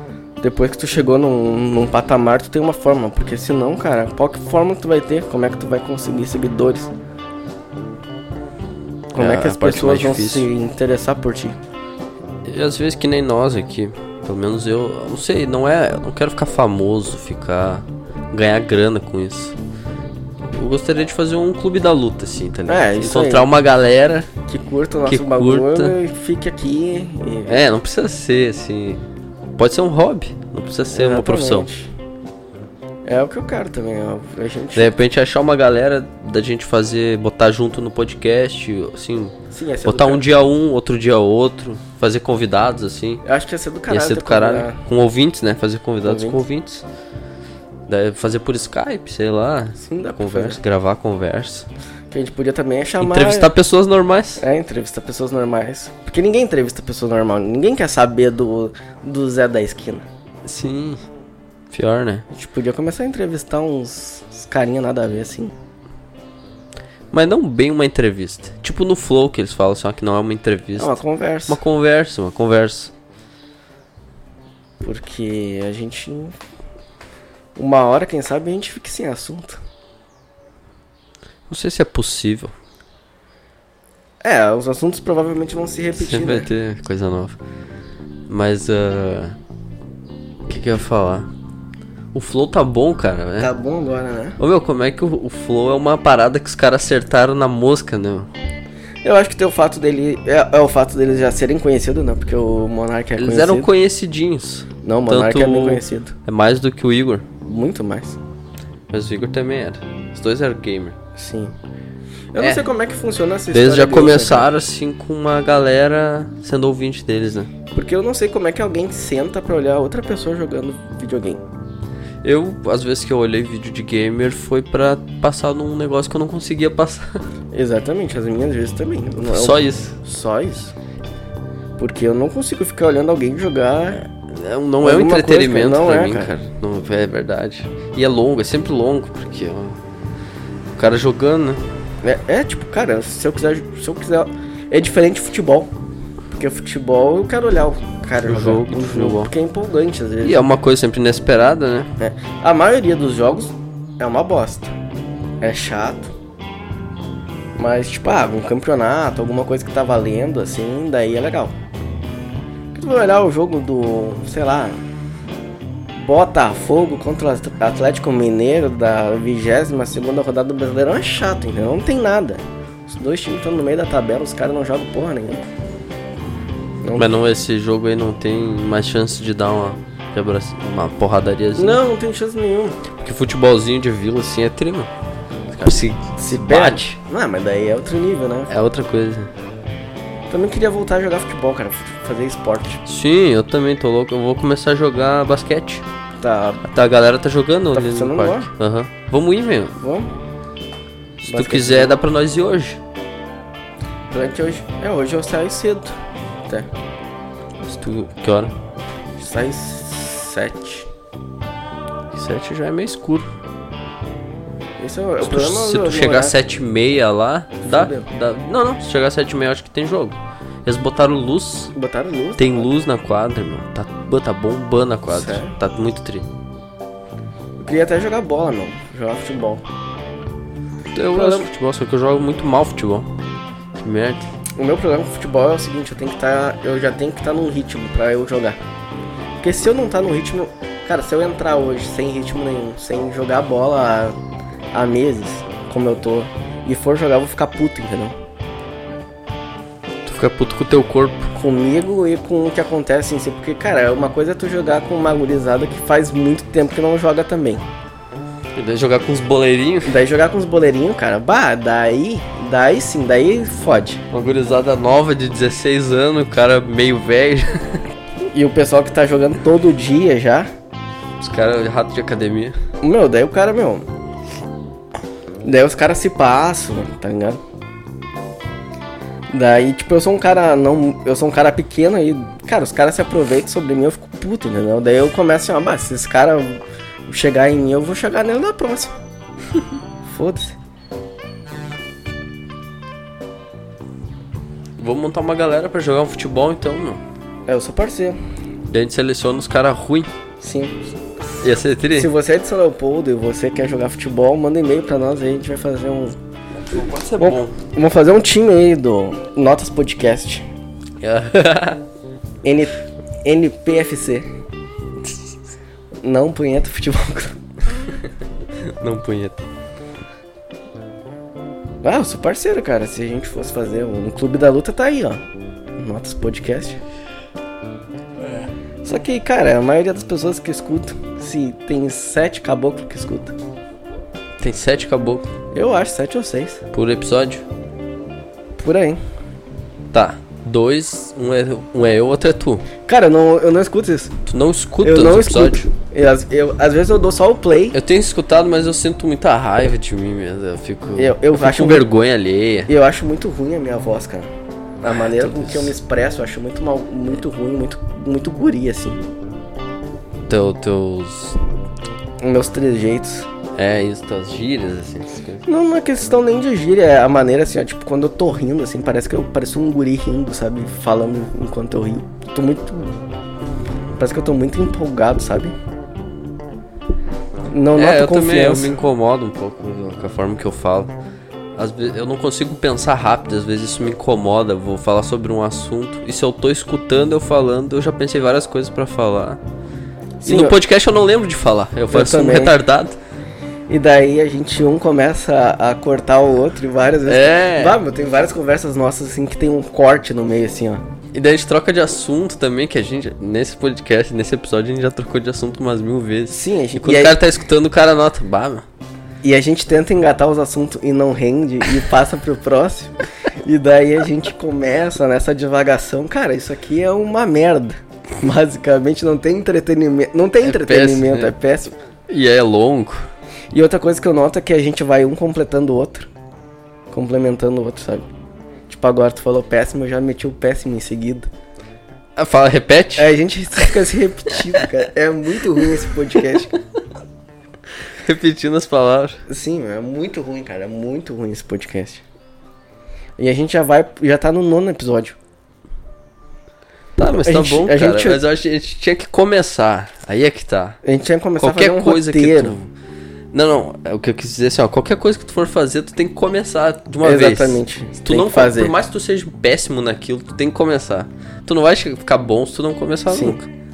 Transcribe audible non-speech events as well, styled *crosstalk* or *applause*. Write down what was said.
Depois que tu chegou num, num patamar, tu tem uma fórmula. Porque senão, cara, qual que fórmula que tu vai ter? Como é que tu vai conseguir seguidores? Como é, É, que as a parte pessoas mais vão se difícil. interessar por ti? E às vezes que nem nós aqui. Pelo menos eu, eu não sei, não é, eu não quero ficar famoso, ficar ganhar grana com isso. Eu gostaria de fazer um clube da luta assim, tá ligado? É, isso aí. Encontrar uma galera. Que curta o nosso Que bagulho curta. e fique aqui. e- É, não precisa ser assim. Pode ser um hobby, não precisa ser uma Exatamente. profissão. É o que eu quero também. ó. A gente. De repente achar uma galera da gente fazer, botar junto no podcast, assim, Sim, ia ser botar do um dia um, outro dia outro, fazer convidados assim. car- Eu acho que ia ser do caralho. tá Ia ser do até quando caralho. era- Com ouvintes, né? Fazer convidados com ouvintes. Daí fazer por Skype, sei lá. Sim, dá pra conversa, gravar conversa. Que a gente podia também é chamar. Entrevistar pessoas normais. É, entrevistar pessoas normais. Porque ninguém entrevista pessoa normal. Ninguém quer saber do, do Zé da esquina. Sim. Pior, né? A gente podia começar a entrevistar uns, uns carinha nada a ver assim. Mas não bem uma entrevista. Tipo no Flow que eles falam, só que não é uma É entrevista. uma conversa. Uma conversa, uma conversa. Porque a gente. Uma hora, quem sabe, a gente fique sem assunto. Não sei se é possível. É, os assuntos provavelmente vão se repetir. Sempre Né? vai ter coisa nova. Mas, ah, o que, que eu ia falar? O flow tá bom, cara, né? Tá bom agora, né? Ô meu, como é que o, o flow é uma parada que os caras acertaram na mosca, né? Eu acho que tem o fato dele. É, é o fato deles já serem conhecidos, né? Porque o Monark é Eles conhecido. eram conhecidinhos. Não, o Monark é tanto bem o- conhecido. É mais do que o Igor. Muito mais. Mas o Igor também era. Os dois eram gamer. Sim. Eu É. não sei como é que funciona essa Eles história. já de outra, começaram assim com uma galera sendo ouvinte deles, né? cara. Porque eu não sei como é que alguém senta pra olhar outra pessoa jogando videogame. Eu, às vezes que eu olhei vídeo de gamer, foi pra passar num negócio que eu não conseguia passar. Exatamente, as minhas vezes também. Não é o- *laughs* Só isso. Só isso. Porque eu não consigo ficar olhando alguém jogar. Não, não é Alguma um coisa que entretenimento não pra é, mim, cara. cara. Não, é verdade. E é longo, é sempre longo, porque ó, o cara jogando, né? É, é tipo, cara, se eu quiser. Se eu quiser. É diferente de futebol. Porque futebol eu quero olhar o cara O jogar. jogo do o futebol. jogo. Porque é empolgante às vezes. E é uma coisa sempre inesperada, né? É. A maioria dos jogos é uma bosta. É chato. Mas, tipo, ah, um campeonato, alguma coisa que tá valendo, assim, daí é legal. Porque tu vai olhar o jogo do, sei lá, Botafogo contra o At- Atlético Mineiro da 22 segunda rodada do Brasileirão é chato, entendeu? Não tem nada. Os dois times estão no meio da tabela, os caras não jogam porra nenhuma. Não Mas não, esse jogo aí não tem mais chance de dar uma, de abraçar- uma porradaria. Não, não tem chance nenhuma. Porque futebolzinho de vila assim é trima. Os caras se, Se bate. perde. Não, mas daí é outro nível, né? É outra coisa. Também queria voltar a jogar futebol, cara, f- fazer esporte. Sim, eu também tô louco. Eu vou começar a jogar basquete. Tá, Tá, a galera tá jogando Tá ali no funcionando parque. Aham. Vamos ir, meu. vamos? Se tu Basquete. é quiser, dá pra nós ir hoje. Durante hoje. É, hoje eu saio cedo. Até. Se tu. Que hora? Sai sete. Sete já é meio escuro. Esse é o, é o Se tu, problema. se do- tu do chegar horário. às sete e meia lá, dá, Fudeu. dá. Não, não. Se chegar às sete e meia, eu acho que tem jogo. Eles botaram luz. Botaram luz. Tem luz na quadra, irmão. Tá, pô, tá bombando a quadra. Sério? Tá muito tri. Eu queria até jogar bola, meu. Jogar futebol. Problema- Eu gosto de futebol, só que eu jogo muito mal futebol. Que merda. O meu problema com futebol é o seguinte, eu tenho que estar. eu já tenho que estar num ritmo pra eu jogar. Porque se eu não tá no ritmo. Cara, se eu entrar hoje sem ritmo nenhum, sem jogar bola há, há meses, como eu tô, e for jogar, eu vou ficar puto, entendeu? Tu fica puto com o teu corpo. comigo e com o que acontece em si. Porque, cara, uma coisa é tu jogar com uma gurizada que faz muito tempo que não joga também. E daí jogar com os boleirinhos. Daí jogar com os boleirinhos, cara, bah, daí, daí sim, daí fode. Uma gurizada nova de 16 anos, o cara meio velho. *laughs* E o pessoal que tá jogando todo dia já, Os caras rato de academia. meu, daí o cara, meu. Daí os caras se passam, tá ligado? Daí, tipo, eu sou um cara não. Eu sou um cara pequeno e, cara, os caras se aproveitam sobre mim, eu fico puto, entendeu? Daí eu começo assim, ó, "Bah, se esse cara chegar em mim, eu vou chegar nele na próxima. *laughs* Foda-se. Vou montar uma galera pra jogar um futebol então, meu. É, eu sou parceiro. Daí a gente seleciona os caras ruins. Sim. Ia ser tri. Se você é de São Leopoldo e você quer jogar futebol, manda e-mail pra nós aí, a gente vai fazer um. Pode ser Bom, vamos fazer um time aí do Notas Podcast. N... NPFC. Não punheta futebol *laughs* clube. *laughs* Não punheta. Ah, eu sou parceiro, cara. Se a gente fosse fazer um clube da luta, tá aí, ó. Notas podcast. Só que, cara, a maioria das pessoas que escutam, se tem sete caboclos que escuta. Tem sete caboclos Eu acho, sete ou seis. por episódio. Por aí. Tá. Dois, um é, um é eu, outro é tu. Cara, eu não, eu não escuto isso. Tu não escuta Eu os não episódios? escuto. Eu, às- eu- às vezes eu dou só o play. Eu tenho escutado, mas eu sinto muita raiva de mim mesmo. Eu fico, Eu- eu fico acho com muito- vergonha alheia. E eu acho muito ruim a minha voz, cara. A maneira com Deus. que eu me expresso, eu acho muito mal, muito ruim, muito, muito guri, assim. Teu, teus. Meus trejeitos. É, isso, tuas gírias, assim. essas coisas. Não, não é questão nem de gíria, é a maneira assim, ó, tipo, quando eu tô rindo, assim, parece que eu pareço um guri rindo, sabe? Falando enquanto eu rio. Tô muito. Parece que eu tô muito empolgado, sabe? Não é, noto eu também eu me confiança. incomodo um pouco com a forma que eu falo. Às vezes, eu não consigo pensar rápido, às vezes isso me incomoda. eu Vou falar sobre um assunto e se eu tô escutando eu falando, eu já pensei várias coisas pra falar. Sim, e no eu- podcast eu não lembro de falar, eu faço um também. retardado. E daí a gente um começa a a cortar o outro e várias vezes. É. Ah, meu, tem várias conversas nossas assim que tem um corte no meio, assim, ó. E daí a gente troca de assunto também, que a gente, nesse podcast, nesse episódio, a gente já trocou de assunto umas mil vezes. Sim, a E gente. quando E, o aí- cara tá escutando, o cara nota, bah, meu. e a gente tenta engatar os assuntos e não rende e passa pro próximo. e daí a gente começa nessa divagação. Cara, isso aqui é uma merda. Basicamente, não tem entretenimento. Não tem É entretenimento, péssimo, é péssimo. E é longo. E outra coisa que eu noto é que a gente vai um completando o outro. Complementando o outro, sabe? Tipo, agora tu falou péssimo, eu já meti o péssimo em seguida. Ah, Fala, repete. É, a gente fica se repetindo, cara. É muito ruim esse podcast. cara. *laughs* Repetindo as palavras. Sim, é muito ruim, cara. É muito ruim esse podcast. E a gente já vai, já tá no nono episódio. Tá, mas A tá gente- bom, a cara. gente- Mas eu acho que a gente tinha que começar. Aí é que tá. A gente tinha que começar qualquer a fazer um coisa roteiro. que tu. Não, não. é O que eu quis dizer assim, ó. Qualquer coisa que tu for fazer, tu tem que começar de uma vez. Exatamente. Se Tu Tem não que fazer. Por mais que tu seja péssimo naquilo, tu tem que começar. Tu não vai che- ficar bom se tu não começar Sim. nunca.